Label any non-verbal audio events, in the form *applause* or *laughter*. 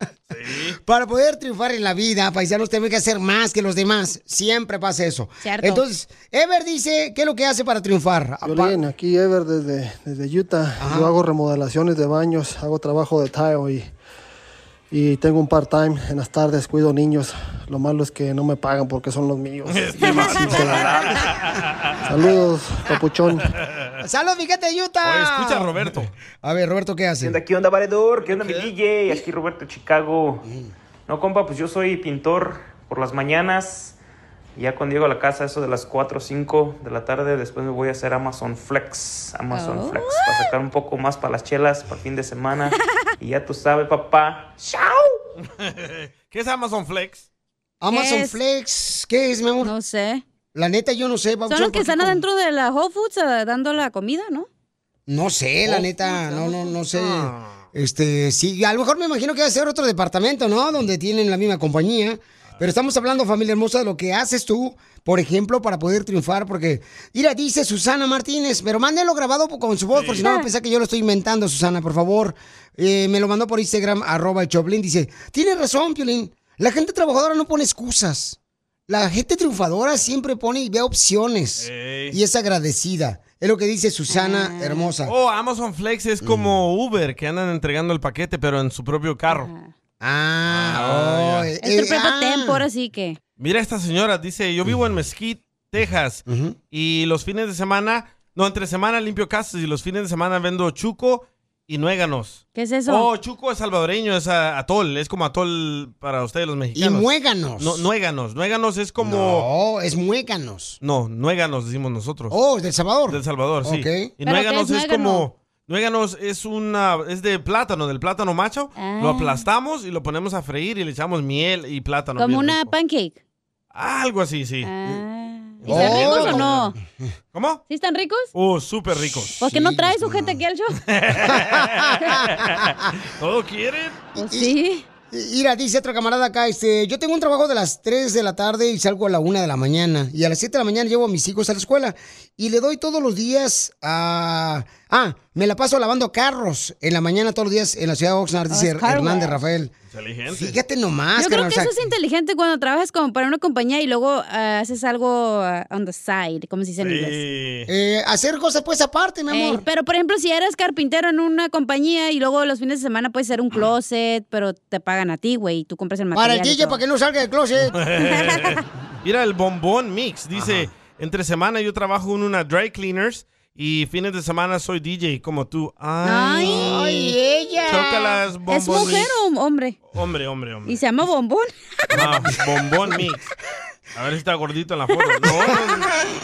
*laughs* Para poder triunfar en la vida, paisanos, tenemos que hacer más que los demás. Siempre pasa eso. Cierto. Entonces, Ever dice, ¿qué es lo que hace *laughs* para triunfar? Apa- Violín, aquí Ever desde, desde Utah. Yo hago remodelaciones de baños, hago trabajo de tile y, y tengo un part-time en las tardes, cuido niños. Lo malo es que no me pagan porque son los míos. Saludos, papuchón. Salud, fíjate, Utah. Oye, escucha, Roberto. *laughs* A ver, Roberto, ¿qué hace? ¿Qué onda, ¿Qué onda, varedor? ¿Qué onda, mi DJ? Aquí Roberto Chicago. No, compa, pues yo soy pintor por las mañanas. Ya cuando llego a la casa, eso de las 4 o 5 de la tarde, después me voy a hacer Amazon Flex. Amazon Oh. Flex, para sacar un poco más para las chelas, para el fin de *laughs* semana. y ya tú sabes, papá. ¡Chao! ¿Qué es Amazon Flex? Amazon es? Flex, ¿qué es, mi amor? No sé. La neta, yo no sé. Son los que están adentro de la Whole Foods eh, dando la comida, ¿no? No sé, la neta, no, no, no sé. Este, sí, a lo mejor me imagino que va a ser otro departamento, ¿no? Donde tienen la misma compañía. Pero estamos hablando, familia hermosa, de lo que haces tú, por ejemplo, para poder triunfar. Porque, mira, dice Susana Martínez, pero mándenlo grabado con su voz, porque si no, van a pensar que yo lo estoy inventando, Susana, por favor. Eh, me lo mandó por Instagram, arroba el Choplin. Dice, tienes razón, Piolín. La gente trabajadora no pone excusas. La gente triunfadora siempre pone y ve opciones. Y es agradecida. Es lo que dice Susana, Ah. hermosa. Mm. Oh, Amazon Flex es como Uber, que andan entregando el paquete, pero en su propio carro. Ah, ya. Es el propio tempo, ahora sí que. Mira esta señora, dice, yo vivo en Mesquite, Texas, y los fines de semana, no, entre semana limpio casas y los fines de semana vendo chuco y nuéganos. ¿Qué es eso? Oh, chuco es salvadoreño, es a- atol, es como atol para ustedes los mexicanos. muéganos. No, nuéganos, nuéganos es como... No, es muéganos. No, nuéganos decimos nosotros. Oh, del Salvador. Del Salvador, sí. Ok. Y ¿Pero nuéganos qué es, es nuégano? como... Nuéganos es una... es de plátano, del plátano macho. Ah. Lo aplastamos y lo ponemos a freír y le echamos miel y plátano. Como bien una rico. pancake. Algo así, sí. ¿Y ¿Están Oh. ricos o no? ¿Cómo? ¿Sí están ricos? Oh, súper rico. *laughs* ¿Por qué no traes sujeta aquí al show? ¿Todo quieren? sí. Mira, dice otro camarada acá, este, yo tengo un trabajo de las 3 de la tarde y salgo a la 1 de la mañana. Y a las 7 de la mañana llevo a mis hijos a la escuela. Y le doy todos los días a... Ah, me la paso lavando carros en la mañana todos los días en la ciudad de Oxnard, dice es car Hernández wash. Rafael. Fíjate nomás, Yo creo carnal, que o sea, eso es inteligente cuando trabajas como para una compañía y luego ah, haces algo ah, on the side, como se dice en inglés. eh, hacer cosas pues aparte, mi Ey, amor. pero por ejemplo, si eres carpintero en una compañía y luego los fines de semana puedes ser un closet, pero te pagan a ti, güey, y tú compras el Mm. material. Para el DJ, para que no salga del closet. *laughs* *laughs* Mira, el bombón mix dice, entre semana yo trabajo en una dry cleaners y fines de semana soy DJ como tú. Ay, Ay, ella. Chócalas, ¿Es bombón mujer mix. o un hombre? Hombre, hombre, hombre. Y se llama Bombón. Ah, bombón mix. A ver si está gordito en la foto. No, no,